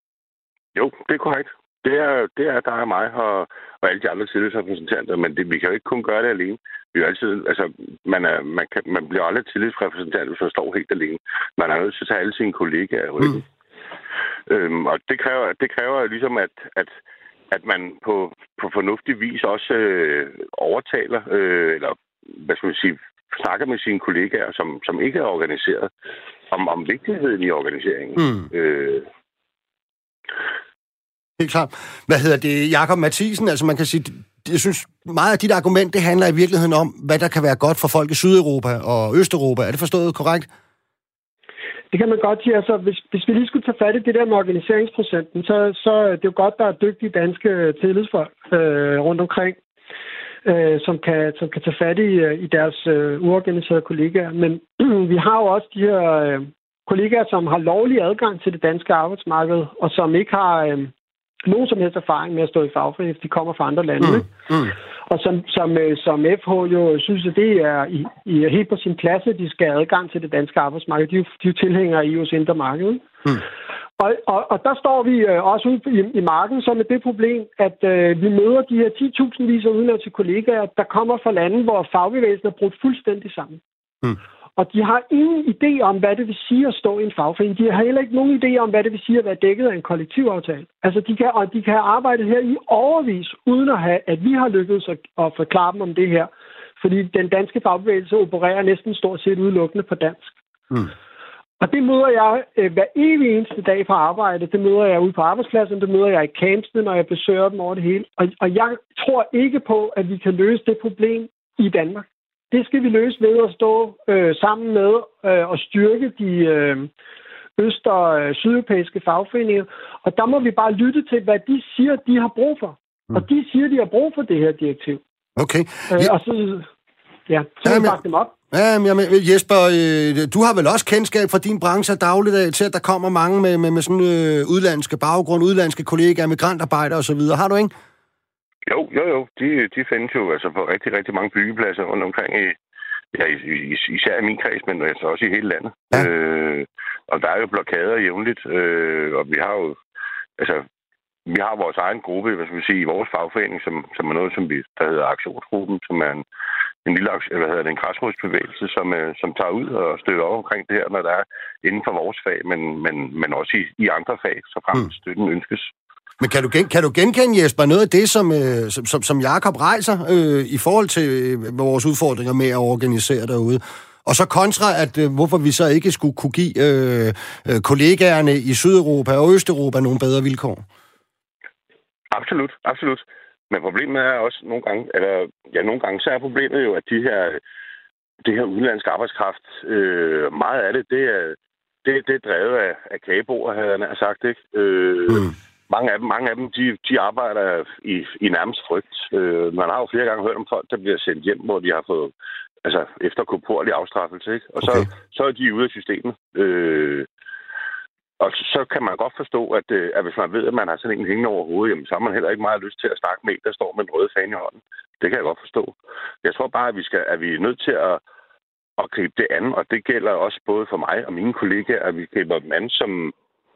Jo, det er korrekt. Det er, det er dig og mig og, og alle de andre tillidsrepræsentanter, men det, vi kan jo ikke kun gøre det alene. Vi er altid, altså, man, er, man, kan, man bliver aldrig tillidsrepræsentant, hvis man står helt alene. Man er nødt til at tage alle sine kollegaer i ryggen. Mm. Øhm, og det kræver, det kræver ligesom, at, at, at man på, på fornuftig vis også øh, overtaler, øh, eller hvad skal man sige, snakker med sine kollegaer, som, som ikke er organiseret, om, om vigtigheden i organiseringen. Mm. Øh. Helt klart. Hvad hedder det? Jakob Mathisen, altså man kan sige, jeg synes meget af dit argument, det handler i virkeligheden om, hvad der kan være godt for folk i Sydeuropa og Østeuropa. Er det forstået korrekt? Det kan man godt sige. Altså, hvis, hvis vi lige skulle tage fat i det der med organiseringsprocenten, så, så det er jo godt, der er dygtige danske tillidsfolk øh, rundt omkring, øh, som, kan, som kan tage fat i, øh, i deres øh, uorganiserede kollegaer. Men vi har jo også de her øh, kollegaer, som har lovlig adgang til det danske arbejdsmarked, og som ikke har øh, nogen som helst erfaring med at stå i fagforening, de kommer fra andre lande. Mm. Mm. Og som, som, øh, som FH jo synes, at det er i, i, helt på sin plads, at de skal have adgang til det danske arbejdsmarked. De, de er jo tilhængere af EU's indre marked. Mm. Og, og, og der står vi øh, også ude i, i marken så med det problem, at øh, vi møder de her 10.000 vis af udenlandske kollegaer, der kommer fra lande, hvor fagbevægelsen er brudt fuldstændig sammen. Mm. Og de har ingen idé om, hvad det vil sige at stå i en fagforening. De har heller ikke nogen idé om, hvad det vil sige at være dækket af en kollektivaftale. Altså, de kan, og de kan arbejde her i overvis, uden at have, at vi har lykkedes at, at forklare dem om det her. Fordi den danske fagbevægelse opererer næsten stort set udelukkende på dansk. Mm. Og det møder jeg øh, hver evig eneste dag på arbejde. Det møder jeg ude på arbejdspladsen, det møder jeg i campsene, når jeg besøger dem over det hele. Og, og jeg tror ikke på, at vi kan løse det problem i Danmark. Det skal vi løse ved at stå øh, sammen med øh, og styrke de øh, øst- og øh, sydeuropæiske fagforeninger. Og der må vi bare lytte til, hvad de siger, de har brug for. Mm. Og de siger, de har brug for det her direktiv. Okay. Øh, ja. Og så, ja, så ja, vi dem op. Ja, men Jesper, øh, du har vel også kendskab fra din branche dagligdag til, at der kommer mange med, med, med sådan øh, udlandske baggrund, udlandske kollegaer, migrantarbejdere osv. Har du ikke? Jo, jo, jo. De, de findes jo altså på rigtig, rigtig mange byggepladser rundt omkring i, ja, især i min kreds, men altså også i hele landet. Ja. Øh, og der er jo blokader jævnligt, øh, og vi har jo, altså, vi har vores egen gruppe, hvad skal vi sige, i vores fagforening, som, som er noget, som vi, der hedder Aktionsgruppen, som er en, en lille hvad hedder det, en græsrodsbevægelse, som, øh, som tager ud og støtter over omkring det her, når der er inden for vores fag, men, men, men også i, i andre fag, så frem mm. støtten ønskes. Men kan du, gen, kan du genkende, Jesper, noget af det, som, øh, som, som, som Jacob rejser øh, i forhold til øh, vores udfordringer med at organisere derude? Og så kontra, at øh, hvorfor vi så ikke skulle kunne give øh, øh, kollegaerne i Sydeuropa og Østeuropa nogle bedre vilkår? Absolut, absolut. Men problemet er også nogle gange, eller ja, nogle gange, så er problemet jo, at de her, det her udenlandske arbejdskraft, øh, meget af det, det er, det, det er drevet af, af kageboer, havde jeg sagt, ikke? Øh, mm. Mange af dem, mange af dem de, de arbejder i, i nærmest frygt. Øh, man har jo flere gange hørt om folk, der bliver sendt hjem, hvor de har fået altså efter korporlig afstraffelse, ikke? Og okay. så, så er de ude af systemet. Øh, og så kan man godt forstå, at, øh, at hvis man ved, at man har sådan en hængende over hovedet, jamen, så har man heller ikke meget lyst til at snakke med en, der står med en rød fan i hånden. Det kan jeg godt forstå. Jeg tror bare, at vi, skal, at vi er nødt til at, at gribe det an, og det gælder også både for mig og mine kollegaer, at vi griber dem an som,